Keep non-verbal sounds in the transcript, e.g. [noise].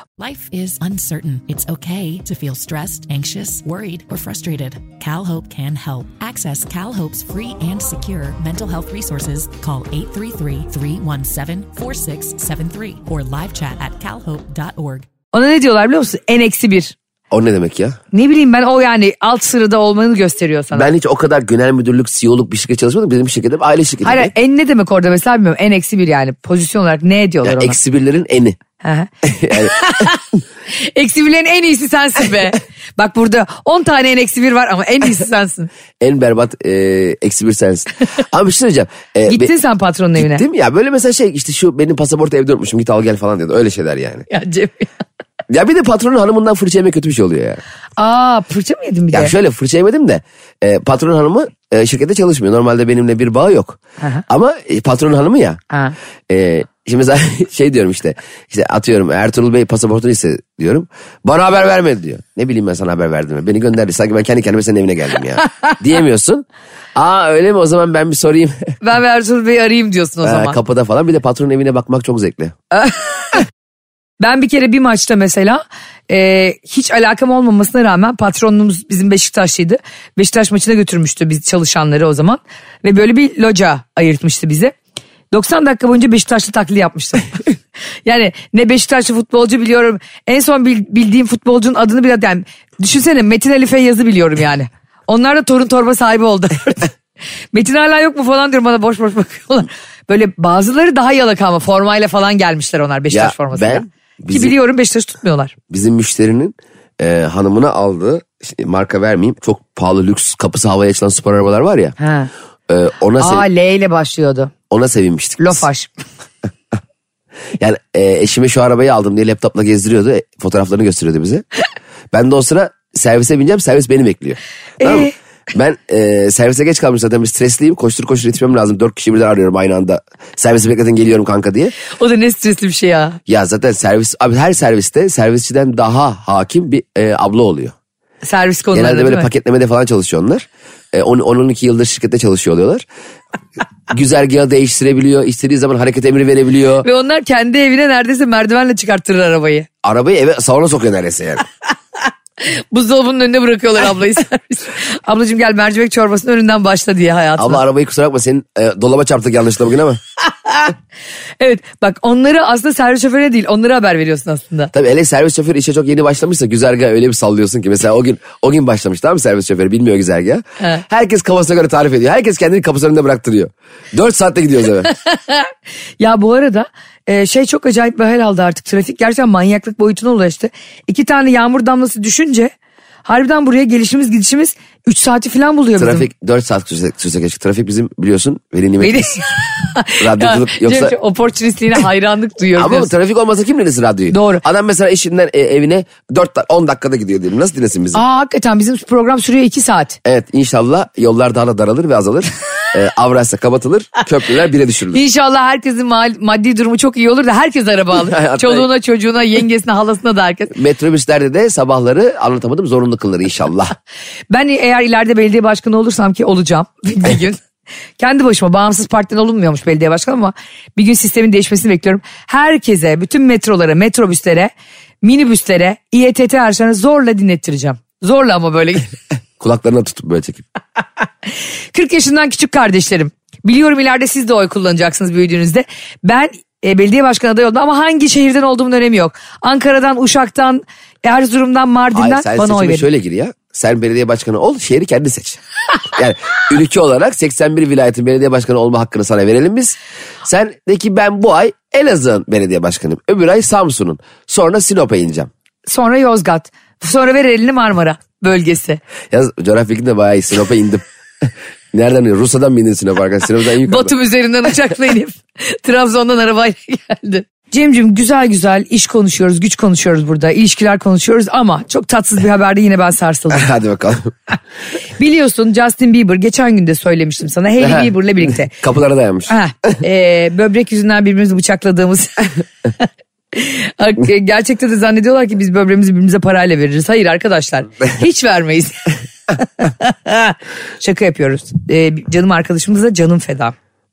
Life is uncertain. It's okay to feel stressed, anxious, worried, or frustrated. CalHope can help. Access CalHope's free and secure mental health resources. Call 833-317-4673 or live chat at calhope.org. Ona ne diyorlar biliyor musun? En eksi bir. O ne demek ya? Ne bileyim ben o yani alt sırada olmanı gösteriyor sana. Ben hiç o kadar genel müdürlük, CEO'luk bir şirkette çalışmadım. Bizim şirketim aile şirketi. Hayır en ne demek orada mesela bilmiyorum. En eksi bir yani pozisyon olarak ne diyorlar Yani ona? eksi birlerin eni. Hı hı. Yani Eksi birlerin en iyisi sensin [laughs] be. Bak burada 10 tane en eksi bir var ama en iyisi sensin. en berbat e, eksi [laughs] bir sensin. Ama bir şey söyleyeceğim. E, Gittin be- sen patronun evine. Gittim ya böyle mesela şey işte şu benim pasaportu evde unutmuşum git al gel falan diyordu öyle şeyler yani. Ya Cem ya. Ya bir de patronun hanımından fırça yemek kötü bir şey oluyor ya. Aa fırça mı yedin bir Ya de? şöyle fırça yemedim de e, patronun hanımı e, şirkette çalışmıyor. Normalde benimle bir bağı yok. Aha. Ama e, patronun hanımı ya. Ha. E, şimdi mesela [laughs] şey diyorum işte işte atıyorum Ertuğrul Bey pasaportunu iste diyorum. Bana haber vermedi diyor. Ne bileyim ben sana haber verdim. mi? Beni gönderdi. Sanki ben kendi kendime senin evine [laughs] geldim ya. Diyemiyorsun. Aa öyle mi o zaman ben bir sorayım. Ben ve Ertuğrul Bey'i arayayım [laughs] diyorsun o Ha, zaman. kapıda falan bir de patronun evine bakmak çok zevkli. Ben bir kere bir maçta mesela e, hiç alakam olmamasına rağmen patronumuz bizim Beşiktaşlıydı. Beşiktaş maçına götürmüştü biz çalışanları o zaman. Ve böyle bir loca ayırtmıştı bize. 90 dakika boyunca Beşiktaşlı taklidi yapmıştım. yani ne Beşiktaşlı futbolcu biliyorum. En son bil- bildiğim futbolcunun adını bile yani düşünsene Metin Ali Feyyaz'ı biliyorum yani. Onlar da torun torba sahibi oldu. Metin hala yok mu falan diyorum bana boş boş bakıyorlar. Böyle bazıları daha yalaka ama formayla falan gelmişler onlar Beşiktaş Ya formasıyla. ben Ki bizim- biliyorum Beşiktaş'ı tutmuyorlar. bizim müşterinin e, hanımına aldığı işte marka vermeyeyim çok pahalı lüks kapısı havaya açılan spor arabalar var ya. Ha. E, ona Aa sev- L ile başlıyordu. ona sevinmiştik. biz. Lofaş. Yani e, eşime şu arabayı aldım diye laptopla gezdiriyordu. e, fotoğraflarını [laughs] gösteriyordu bize. ben de o sıra servise bineceğim servis beni bekliyor. Tamam mı? Ee? Ben e, servise geç kalmış zaten bir stresliyim. Koştur koştur yetişmem lazım. Dört kişi birden arıyorum aynı anda. Servisi bekletin geliyorum kanka diye. [laughs] O da ne stresli bir şey ya. Ya zaten servis abi her serviste servisçiden daha hakim bir e, abla oluyor. Servis konuları Genelde değil böyle mi? paketlemede falan çalışıyor onlar. E, 10-12 yıldır şirkette çalışıyor oluyorlar. Güzergahı değiştirebiliyor. istediği zaman hareket [laughs] emri verebiliyor. Ve onlar kendi evine neredeyse merdivenle çıkarttırır arabayı. Arabayı eve salona sokuyor neredeyse yani. Buzdolabının önüne [laughs] bırakıyorlar ablayı servis. Ablacığım gel mercimek çorbasının önünden başla diye hayatına. Abla arabayı kusura bakma senin e, dolaba çarptık yanlışlıkla bugün ama. Evet bak onları aslında servis şoförüne değil onlara haber veriyorsun aslında. Tabii hele servis şoförü işe çok yeni başlamışsa güzergahı öyle bir sallıyorsun ki. Mesela o gün o gün başlamış tamam mı servis şoförü bilmiyor güzergahı. He. Herkes kafasına göre tarif ediyor. Herkes kendini kapısının önünde bıraktırıyor. 4 saatte [laughs] gidiyoruz eve. Ya bu arada e, şey çok acayip bir hal aldı artık. Trafik gerçekten manyaklık boyutuna ulaştı. İki tane yağmur damlası düşünce harbiden buraya gelişimiz gidişimiz 3 saati falan buluyor bizim. Trafik 4 saat sürse, sürse keşke. Trafik bizim biliyorsun [laughs] veli [laughs] Beni... nimetimiz. [laughs] Radyocılık Ya, yoksa- Cem, oportunistliğine [laughs] hayranlık duyuyorum. Ama bu trafik olmasa kim dinlesin radyoyu? Doğru. Adam mesela işinden e, evine 4 10 dakikada gidiyor diyelim. Nasıl dinlesin bizi? Aa hakikaten bizim program sürüyor 2 saat. Evet inşallah yollar daha da daralır [laughs] ve azalır. e, Avrasya kapatılır, köprüler bire düşürülür. İnşallah herkesin mal- maddi durumu çok iyi olur da herkes araba [laughs] alır. Hayatta- Çoluğuna çocuğuna yengesine halasına da herkes. Metrobüslerde de sabahları anlatamadım zorunlu [laughs] kılır inşallah. Ben eğer ileride belediye başkanı olursam ki olacağım [laughs] bir gün. Kendi başıma bağımsız partiden olunmuyormuş belediye başkanı ama bir gün sistemin değişmesini bekliyorum. Herkese, bütün metrolara, metrobüslere, minibüslere, İETT araçlarına zorla dinlettireceğim. Zorla ama böyle. [laughs] Kulaklarına tutup böyle çekip. 40 yaşından küçük kardeşlerim. Biliyorum ileride siz de oy kullanacaksınız büyüdüğünüzde. Ben e, belediye başkanı adayı oldum ama hangi şehirden olduğumun önemi yok. Ankara'dan, Uşak'tan, Erzurum'dan, Mardin'den Hayır sen bana oy seçime verin. şöyle gir ya. Sen belediye başkanı ol şehri [laughs] kendi seç. Yani ülke olarak 81 vilayetin belediye başkanı olma hakkını sana verelim biz. Sen de ki ben bu ay Elazığ'ın belediye başkanıyım. Öbür ay Samsun'un. Sonra Sinop'a ineceğim. Sonra Yozgat, sonra ver elini Marmara bölgesi. Yalnız coğrafya bilgin de bayağı iyi. Sinop'a indim. [laughs] Nereden bindin? Rusya'dan bindin Sinop arkadaş. [laughs] Sinop'tan yukarıda. Batum üzerinden uçakla inip [laughs] Trabzon'dan arabayla [laughs] geldi. Cemcim güzel güzel iş konuşuyoruz, güç konuşuyoruz burada, ilişkiler konuşuyoruz ama çok tatsız bir haberde yine ben [laughs] sarsıldım. Hadi bakalım. Biliyorsun Justin Bieber geçen gün de söylemiştim sana Hailey Bieber'la birlikte. Kapılara dayanmış. Ha, e, böbrek yüzünden birbirimizi bıçakladığımız. Hak- Gerçekte de zannediyorlar ki biz böbreğimizi birbirimize parayla veririz. Hayır arkadaşlar hiç vermeyiz. [laughs] Şaka yapıyoruz. E, canım arkadaşımıza canım feda.